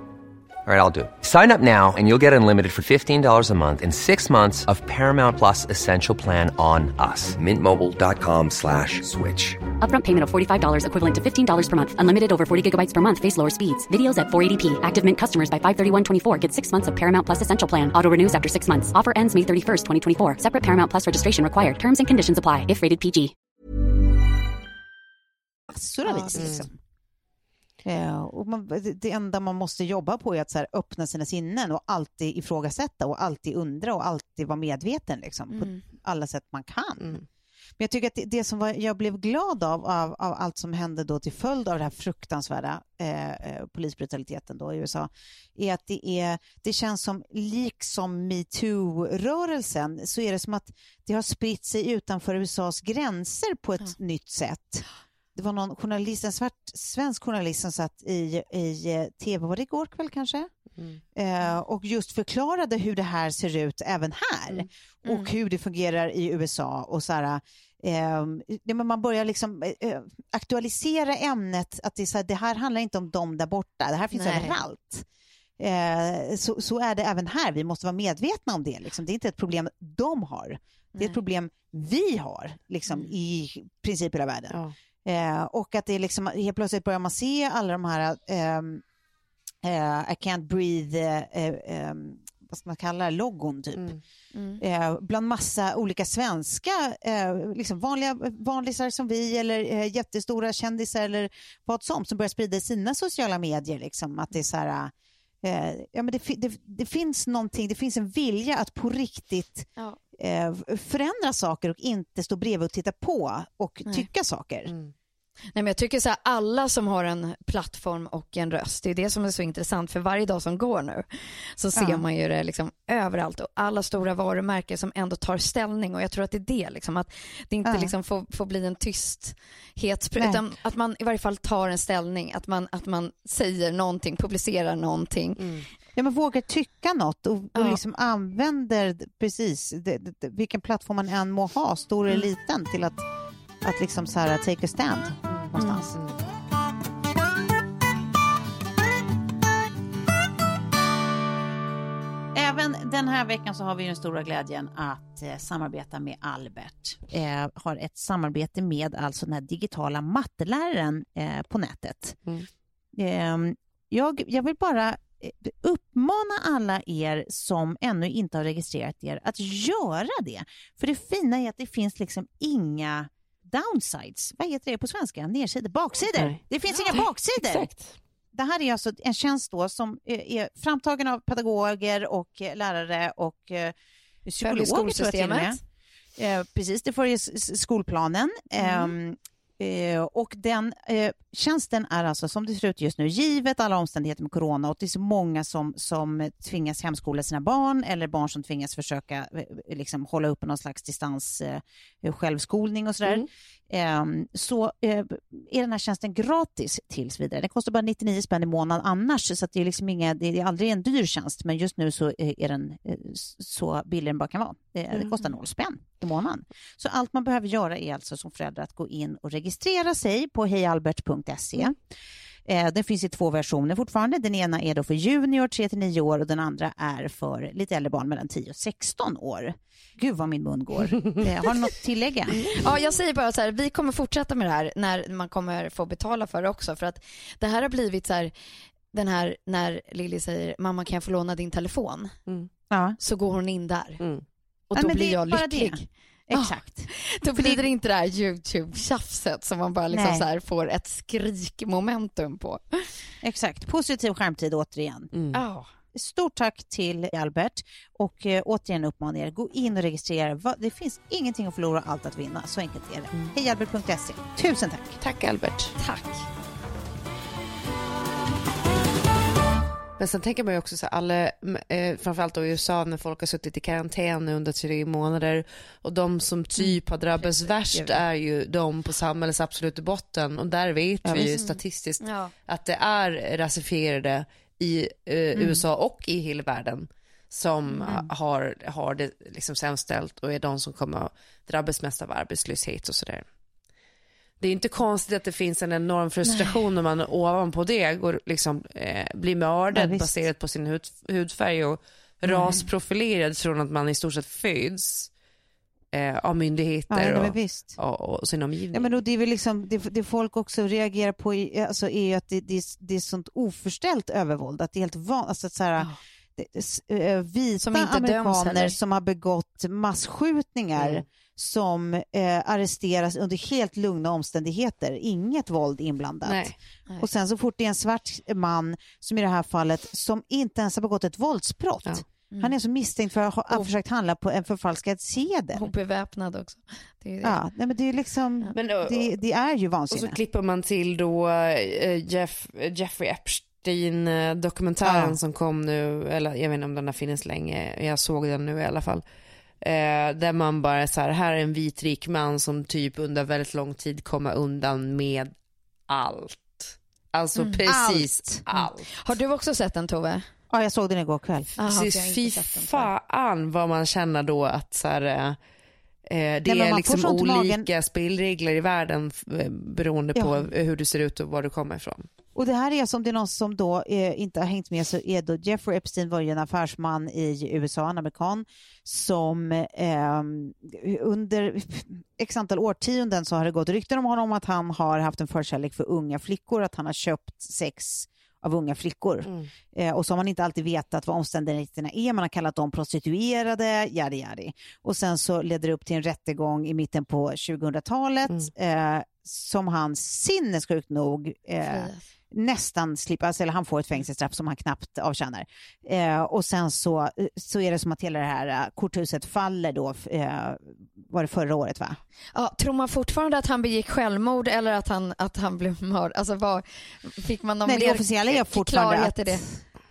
All right, I'll do it. Sign up now and you'll get unlimited for $15 a month in six months of Paramount Plus Essential Plan on us. Mintmobile.com slash switch. Upfront payment of $45 equivalent to $15 per month. Unlimited over 40 gigabytes per month. Face lower speeds. Videos at 480p. Active Mint customers by 531.24 get six months of Paramount Plus Essential Plan. Auto renews after six months. Offer ends May 31st, 2024. Separate Paramount Plus registration required. Terms and conditions apply if rated PG. massor av mm. Eh, och man, det, enda man måste jobba på är att så här, öppna sina sinnen och alltid ifrågasätta och alltid undra och alltid vara medveten liksom, Mm. på alla sätt man kan. Mm. Men jag tycker att det, det som var, jag blev glad av, av, av allt som hände då till följd av den här fruktansvärda eh, eh, polisbrutaliteten då i USA, är att det, är, det känns som, liksom metoo-rörelsen, så är det som att det har spritt sig utanför USAs gränser på ett nytt sätt. Det var någon journalist, en svart svensk journalist som satt i, i eh, tv, var det igår kväll kanske? Mm. Eh, och just förklarade hur det här ser ut även här Mm. och hur det fungerar i USA och så här, men man börjar liksom eh, eh, aktualisera ämnet att det, så här, det här handlar inte om dem där borta, det här finns Nej. överallt. Eh, så, så är det även här, vi måste vara medvetna om det. Liksom. Det är inte ett problem de har, det är ett problem vi har liksom, i princip hela världen. Ja. Eh, och att det är liksom, helt plötsligt börjar man se alla de här ehm, eh, I can't breathe, eh, eh, vad ska man kalla det, logon typ. Mm. Eh, bland massa olika svenska, eh, liksom vanliga vanlisar som vi eller eh, jättestora kändisar eller vad som, som börjar sprida i sina sociala medier. Liksom, att det är så här, eh, ja, men det, det, det finns någonting, det finns en vilja att på riktigt Ja. Eh, förändra saker och inte stå bredvid och titta på och Nej. tycka saker. Mm. Nej, men jag tycker så här, alla som har en plattform och en röst, det är det som är så intressant för varje dag som går nu så ser Ja. man ju det liksom överallt och alla stora varumärken som ändå tar ställning och jag tror att det är det liksom att det inte Ja. liksom får, får bli en tysthet Nej. utan att man i varje fall tar en ställning, att man, att man säger någonting, publicerar någonting. Mm. Ja, men vågar tycka något och, och Ja. liksom använder precis det, det, det, vilken plattform man än må ha, stor eller liten, till att, att liksom så här, take a stand någonstans. Även den här veckan så har vi den stora glädjen att eh, samarbeta med Albert. Eh, har ett samarbete med alltså den här digitala matteläraren eh, på nätet. Mm. Eh, jag, jag vill bara uppmana alla er som ännu inte har registrerat er att göra det. För det fina är att det finns liksom inga downsides. Vad heter det på svenska? Nedsidor? Baksidor? Nej. Det finns inga baksidor. Exakt. Det här är alltså en tjänst då som eh, är framtagen av pedagoger och eh, lärare och eh, psykologer tror jag till och med. Eh, precis, det följer skolplanen. Ehm, eh, Eh, och den eh, tjänsten är alltså som det ser ut just nu, givet alla omständigheter med corona och det är så många som, som tvingas hemskola sina barn eller barn som tvingas försöka eh, liksom, hålla upp någon slags distans eh, självskolning och sådär. Mm. Mm. Ehm, så eh, är den här tjänsten gratis tills vidare. Den kostar bara 99 spänn i månaden annars, så det, är liksom inga, det är aldrig en dyr tjänst, men just nu så eh, är den eh, så billig den bara kan vara. Det kostar noll spänn i månaden. Så allt man behöver göra är alltså som förälder att gå in och registrera sig på hejalbert.se. Eh, Den finns i två versioner fortfarande. Den ena är då för junior 3-9 år och den andra är för lite äldre barn mellan 10 och 16 år. Gud vad min mun går. Eh, Har du något tillägga? Ja, jag säger bara så här, vi kommer fortsätta med det här när man kommer få betala för det också för att det här har blivit så här, den här när Lilly säger mamma kan jag få låna din telefon Mm. Ja, så går hon in där Mm. och Ja, då men blir det är jag bara lycklig. Det. exakt. Då blir det inte det här YouTube-tjafset som man bara liksom så här får ett skrikmomentum på. Exakt. Positiv skärmtid återigen. Mm. Ja. Stort tack till Albert och eh, återigen uppmanar er, gå in och registrera. Va- Det finns ingenting att förlora, allt att vinna. Så enkelt är det. Mm. Hejalbert.se. Tusen tack. Tack Albert. Tack. Men sen tänker man ju också så här, alla, eh, framförallt då i USA när folk har suttit i karantän nu under tre månader och de som typ har drabbats värst är ju de på samhällets absoluta botten. Och där vet Ja, vi ju statistiskt Ja. att det är rasifierade i eh, USA och i hela världen som ha- har, har det liksom sämst ställt och är de som kommer att drabbas mest av arbetslöshet och sådär. Det är inte konstigt att det finns en enorm frustration när man ovanpå det går, liksom, eh, blir mördad Ja, baserat på sin hud, hudfärg och rasprofilerad från att man i stort sett föds eh, av myndigheter Ja, nej, och, visst. och, och sin omgivning. Ja, men då det, är väl liksom, det, det folk också reagerar på i- alltså, är att det, det, är- det är sånt oförställt övervåld. Att det är helt vanligt. Alltså, så här, vita Som amerikaner som har begått massskjutningar Mm. som eh, arresteras under helt lugna omständigheter. Inget våld inblandat. Nej. Och sen så fort det är en svart man, som i det här fallet, som inte ens har begått ett våldsbrott. Ja. Han är så misstänkt för att ha Och- försökt handla på en förfalskad sedel. Och beväpnad också. Det är ju det. Ja, nej, men det är liksom, Men, och- det, det är ju Och så vansinne. klipper man till då eh, Jeff, Jeffrey Epstein-dokumentären Ja. som kom nu, eller jag vet inte om den har funnits länge, jag såg den nu i alla fall. Eh, där man bara så här, här är en vit rik man som typ under väldigt lång tid kommer undan med allt. Alltså precis allt. Har du också sett den Tove? Ja, jag såg den igår kväll. Aha, Precis, fy fan vad man känner då att så här, eh, det men man är liksom olika magen. spelregler i världen eh, beroende på Ja. hur du ser ut och var du kommer ifrån. Och det här är som det är någon som då eh, inte har hängt med så är då Jeffrey Epstein var ju en affärsman i USA, en amerikan, som eh, under x antal årtionden så har det gått rykten om honom att han har haft en förkärlek för unga flickor, att han har köpt sex av unga flickor. Eh, och så har man inte alltid vetat vad omständigheterna är. Man har kallat dem prostituerade, yadi yadi. Och sen så leder det upp till en rättegång i mitten på 2000-talet eh, som han sinnessjukt nog eh, nästan slipper, alltså, eller han får ett fängelsestraff som han knappt avtjänar. Eh, och sen så, så är det som att hela det här eh, korthuset faller då, eh, var det förra året va? Ja, tror man fortfarande att han begick självmord eller att han, att han blev mördad? Alltså fick man någon Nej, det officiella är fortfarande att, det?